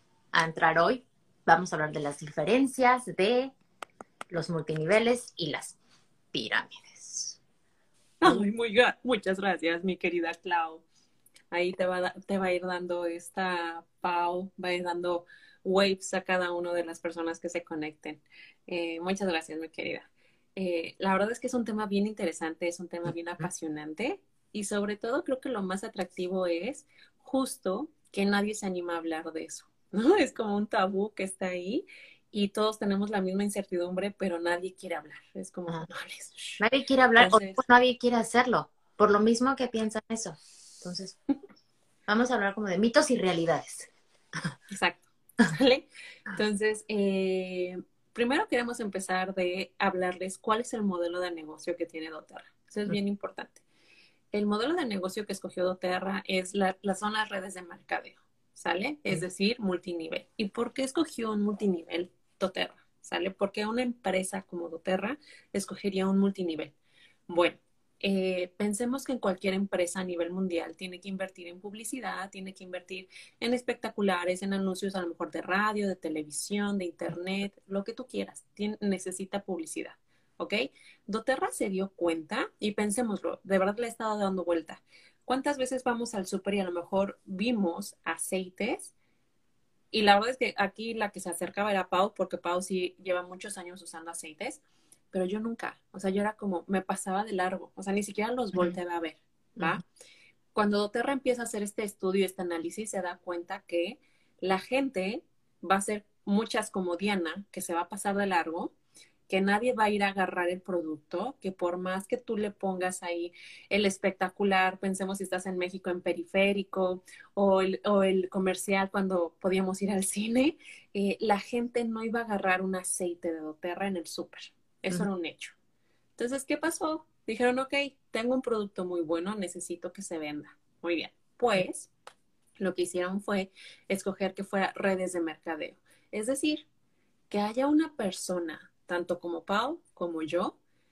a entrar hoy. Vamos a hablar de las diferencias de los multiniveles y las pirámides. Ay, muy, muchas gracias, mi querida Clau. Ahí te va, te va a ir dando esta Pau, va a ir dando waves a cada una de las personas que se conecten. Eh, muchas gracias, mi querida. Eh, la verdad es que es un tema bien interesante, es un tema bien apasionante y sobre todo creo que lo más atractivo es justo que nadie se anima a hablar de eso, ¿no? Es como un tabú que está ahí y todos tenemos la misma incertidumbre, pero nadie quiere hablar. Es como, nadie quiere hablar o nadie quiere hacerlo, por lo mismo que piensan eso. Entonces, vamos a hablar como de mitos y realidades. Exacto. ¿Vale? Entonces, eh, primero queremos empezar de hablarles cuál es el modelo de negocio que tiene doTERRA. Eso es bien importante. El modelo de negocio que escogió doTERRA es la, las son las redes de mercadeo, ¿sale? Es decir, multinivel. ¿Y por qué escogió un multinivel doTERRA? ¿Sale? Porque una empresa como doTERRA escogería un multinivel. Bueno, eh, pensemos que en cualquier empresa a nivel mundial tiene que invertir en publicidad, tiene que invertir en espectaculares, en anuncios a lo mejor de radio, de televisión, de internet, lo que tú quieras, necesita publicidad. ¿Ok? Doterra se dio cuenta y pensémoslo, de verdad le he estado dando vuelta. ¿Cuántas veces vamos al súper y a lo mejor vimos aceites? Y la verdad es que aquí la que se acercaba era Pau, porque Pau sí lleva muchos años usando aceites pero yo nunca, o sea, yo era como, me pasaba de largo, o sea, ni siquiera los volteaba a ver, ¿va? Cuando Doterra empieza a hacer este estudio, este análisis, se da cuenta que la gente va a ser muchas como Diana, que se va a pasar de largo, que nadie va a ir a agarrar el producto, que por más que tú le pongas ahí el espectacular, pensemos si estás en México en periférico o el, o el comercial cuando podíamos ir al cine, eh, la gente no iba a agarrar un aceite de doTERRA en el súper. Eso era un hecho. Entonces, ¿qué pasó? Dijeron, ok, tengo un producto muy bueno, necesito que se venda. Muy bien. Pues, lo que hicieron fue escoger que fuera redes de mercadeo. Es decir, que haya una persona, tanto como Pau como yo,